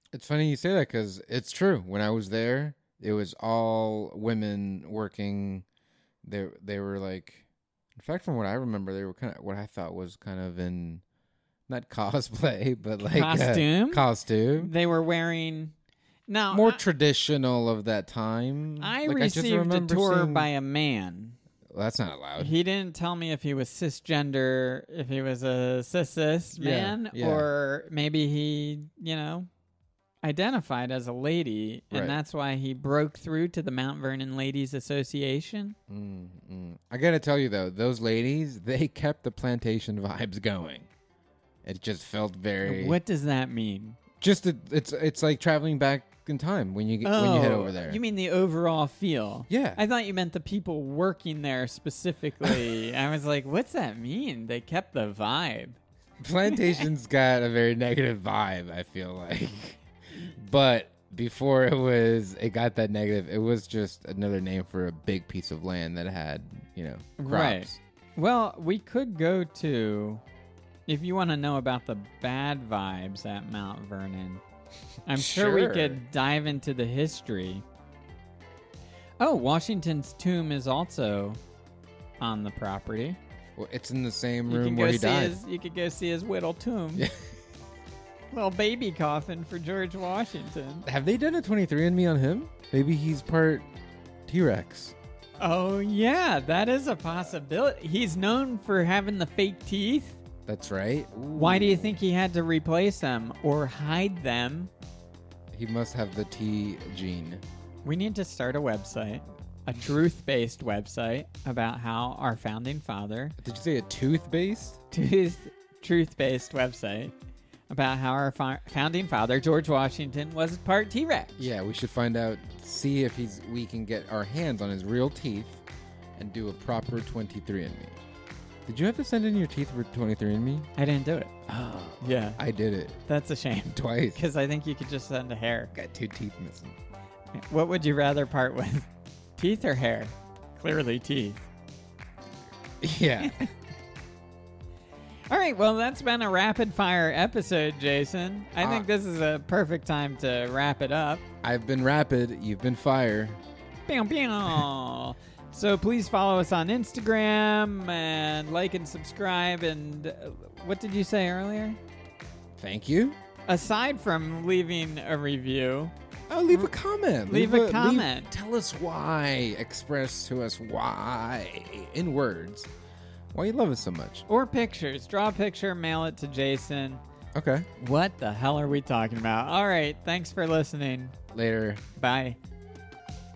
It's funny you say that because it's true. When I was there, it was all women working. They they were like, in fact, from what I remember, they were kind of what I thought was kind of in not cosplay, but like uh, Costume? costume, They were wearing now more I- traditional of that time. I Mm. Like, just received a remember tour seeing- by a man. Well, that's not allowed. He didn't tell me if he was cisgender, if he was a cis cis Yeah, man, yeah. or maybe he, you know, identified as a lady, and Right. that's why he broke through to the Mount Vernon Ladies Association. Mm, mm. I gotta tell you though, those ladies they kept the plantation vibes going. It just felt very What does that mean? Just it, it's it's like traveling back in time when you get, when you head over there. Oh, you mean the overall feel? Yeah. I thought you meant the people working there specifically. I was like, what's that mean? They kept the vibe. plantation's got a very negative vibe. I feel like, but before it was it got that negative it was just another name for a big piece of land that had you know crops Right. Well, we could go to if you want to know about the bad vibes at Mount Vernon. I'm sure. we Sure. could dive into the history. Oh, Washington's tomb is also on the property. well, it's in the same You room can where go he see died his you could go see his whittle tomb. Yeah. Little baby coffin for George Washington. have they done a 23andme on him maybe he's part t-rex Oh yeah, that is a possibility. He's known for having the fake teeth. that's right Why do you think he had to replace them or hide them? he must have the t gene We need to start a website, a truth based website about how our founding father, did you say a tooth-based truth based website about how our fa- founding father, George Washington, was part T Rex. yeah we should find out see if he's we can get our hands on his real teeth and do a proper 23andme did you have to send in your teeth for 23andme I didn't do it. oh Yeah. i did it That's a shame twice because I think you could just send a hair. Got two teeth missing. What would you rather part with? Teeth or hair? Clearly, teeth. Yeah. All right, well, that's been a rapid fire episode, Jason. I Ah. think this is a perfect time to wrap it up. I've been rapid. You've been fire. Pew, pew. so please follow us on Instagram and like and subscribe. And uh, what did you say earlier? Thank you. Aside from leaving a review, Oh, leave a comment. Leave a comment. tell us why. Express to us why, in words, why you love us so much. or pictures, draw a picture, mail it to Jason. Okay. What the hell are we talking about? All right, thanks for listening. Later. Bye.